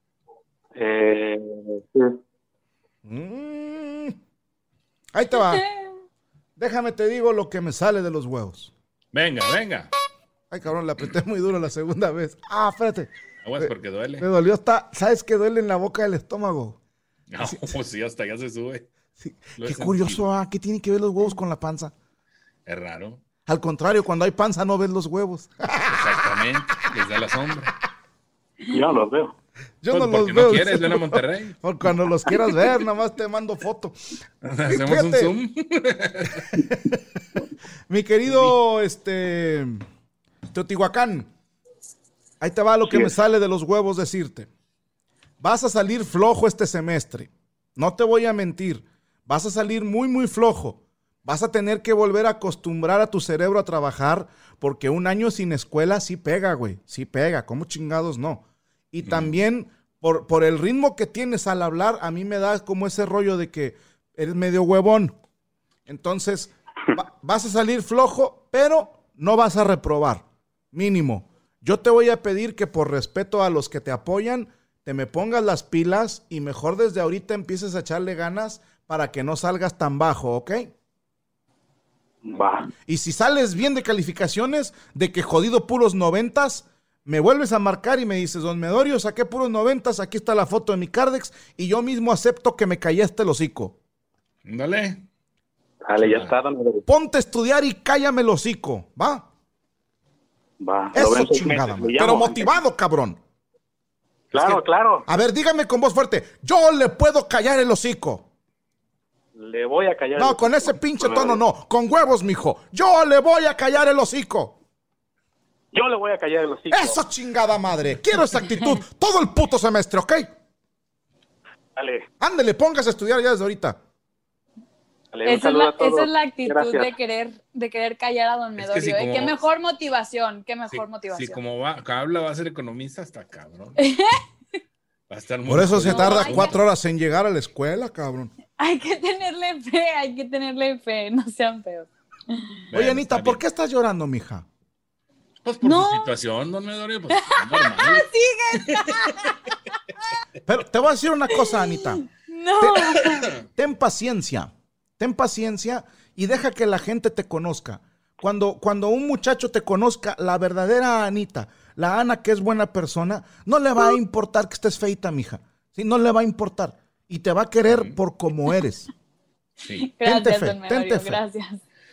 Eh, sí. Mm. Ahí te va. Déjame te digo lo que me sale de los huevos. Venga, venga. Ay, cabrón, le apreté muy duro la segunda vez. Ah, espérate. Aguas porque duele. Me dolió hasta. ¿Sabes qué duele en la boca del estómago? No, pues sí, hasta ya se sube. Sí. Lo he Qué sentido. curioso, ah, ¿qué tiene que ver los huevos con la panza? Es raro. Al contrario, cuando hay panza no ves los huevos. Exactamente. Les da la sombra. Yo no los veo. Yo Pues no los porque no veo. quieres, ven a Monterrey. Por cuando los quieras ver, nada más te mando foto. Hacemos un Fíjate. zoom. Mi querido, este, Teotihuacán, ahí te va lo que Sí. me sale de los huevos decirte. Vas a salir flojo este semestre. No te voy a mentir. Vas a salir muy, muy flojo. Vas a tener que volver a acostumbrar a tu cerebro a trabajar porque un año sin escuela sí pega, güey. Sí pega. ¿Cómo chingados no? Y también por, por el ritmo que tienes al hablar, a mí me da como ese rollo de que eres medio huevón. Entonces, va- vas a salir flojo, pero no vas a reprobar. Mínimo. Yo te voy a pedir que por respeto a los que te apoyan, te me pongas las pilas y mejor desde ahorita empieces a echarle ganas para que no salgas tan bajo, ¿ok? Va. Y si sales bien de calificaciones, de que jodido puros noventas, me vuelves a marcar y me dices, don Medorio, saqué puros noventas, aquí está la foto de mi Cardex y yo mismo acepto que me callaste el hocico. Dale. Dale, ya está, don Rodrigo. Ponte a estudiar y cállame el hocico, ¿va? Va. Lo veo Eso en seis chingada, meses, madre. le pero llamo. motivado, cabrón. Claro, claro. A ver, dígame con voz fuerte, yo le puedo callar el hocico. Le voy a callar. No, con ese pinche tono no, con huevos, mijo. Yo le voy a callar el hocico. Yo le voy a callar los hijos. Eso chingada madre. Quiero esa actitud todo el puto semestre, ¿ok? Dale, Ándele, póngase a estudiar ya desde ahorita. dale. Un Esa es, saludo la, a todos. esa es la actitud Gracias. de querer, de querer callar a don Es que Medorio. sí, ¿eh? como- Qué mejor motivación, qué mejor Sí, motivación. sí, como va, que habla, va a ser economista hasta cabrón. Va a estar Mm, muy Por pues eso se jodido. tarda vaya. cuatro horas en llegar a la escuela, cabrón. Hay que tenerle fe, hay que tenerle fe, no sean feos. Oye, Bueno, Anita, está ¿por qué bien. estás llorando, mija? Pues por No. su situación, don Medorio, pues normal. Pero te voy a decir una cosa, Anita. No, Ten paciencia. Ten paciencia y deja que la gente te conozca. Cuando, cuando un muchacho te conozca, la verdadera Anita, la Ana que es buena persona, no le va a importar que estés feita, mija. Sí, no le va a importar. Y te va a querer por como eres. Sí. Gracias, fe, don Memorio, tente fe. gracias. Una de